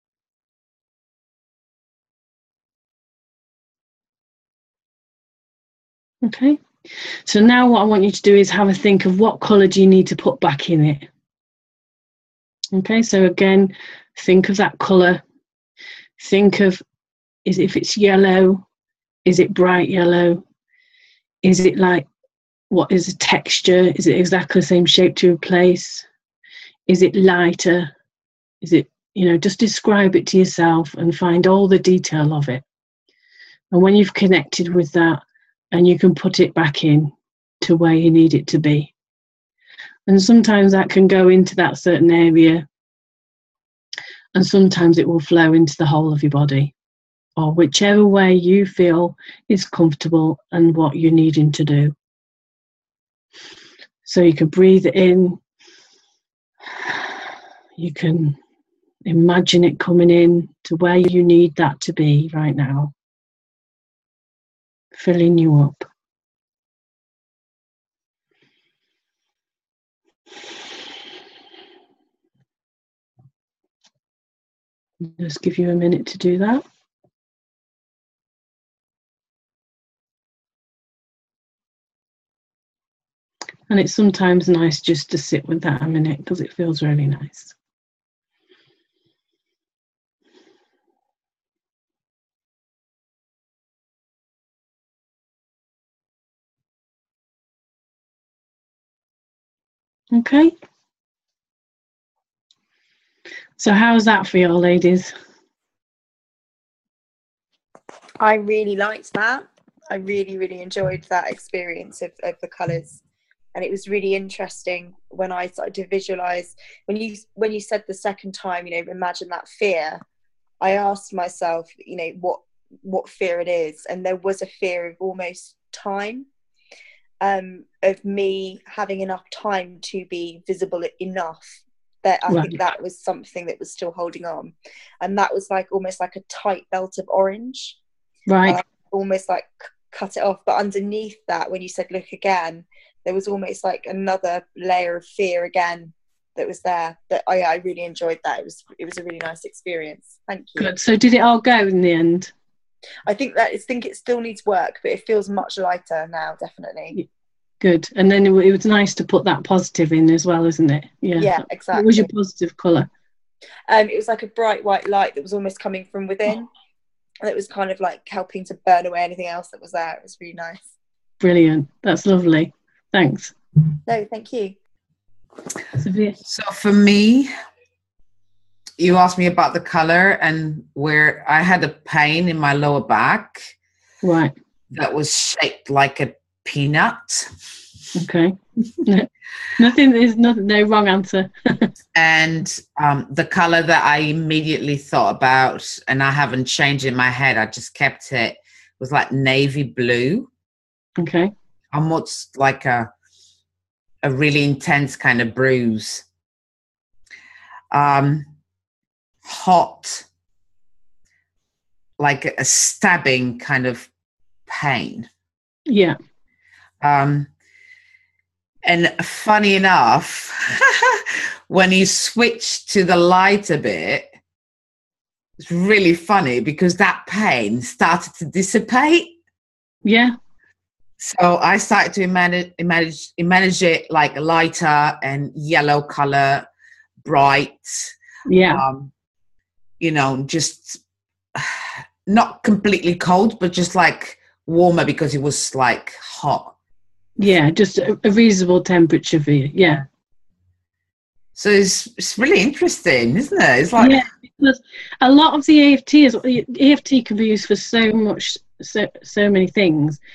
Okay, so now what I want you to do is have a think of what colour do you need to put back in it. Okay, so again, think of that colour. Think of is if it's yellow, is it bright yellow? Is it like what is the texture? Is it exactly the same shape to replace? Is it lighter? Is it, you know, just describe it to yourself and find all the detail of it. And when you've connected with that, and you can put it back in to where you need it to be. And sometimes that can go into that certain area, and sometimes it will flow into the whole of your body, or whichever way you feel is comfortable and what you're needing to do. So you can breathe in, you can imagine it coming in to where you need that to be right now filling you up. Just give you a minute to do that. And it's sometimes nice just to sit with that a minute because it feels really nice. Okay. So how's that for you, ladies? I really liked that. I really, really enjoyed that experience of, of the colours. And it was really interesting when I started to visualize when you when you said the second time, you know, imagine that fear. I asked myself, you know, what what fear it is, and there was a fear of almost time um, of me having enough time to be visible enough that I right. think that was something that was still holding on. And that was like almost like a tight belt of orange. Right. Uh, almost like cut it off. But underneath that, when you said look again, there was almost like another layer of fear again that was there. That I, I really enjoyed that. It was it was a really nice experience. Thank you. Good. So did it all go in the end? I think that I think it still needs work, but it feels much lighter now, definitely. Good. And then it, it was nice to put that positive in as well, isn't it? Yeah. Yeah, exactly. What was your positive colour? Um, it was like a bright white light that was almost coming from within. And it was kind of like helping to burn away anything else that was there. It was really nice. Brilliant. That's lovely. Thanks. No, thank you. So for me, you asked me about the color and where I had a pain in my lower back. Right. That was shaped like a peanut. Okay. nothing is nothing. No wrong answer. and um, the color that I immediately thought about, and I haven't changed in my head, I just kept it, was like navy blue. Okay. Almost like a a really intense kind of bruise. Um, hot, like a stabbing kind of pain. Yeah. Um, and funny enough, when he switched to the light a bit, it's really funny because that pain started to dissipate. Yeah. So I started to imagine, imagine, imagine it like lighter and yellow color, bright. Yeah. Um, you know, just not completely cold, but just like warmer because it was like hot. Yeah, just a, a reasonable temperature for you. Yeah. So it's it's really interesting, isn't it? It's like yeah, because a lot of the AFT is EFT can be used for so much, so so many things.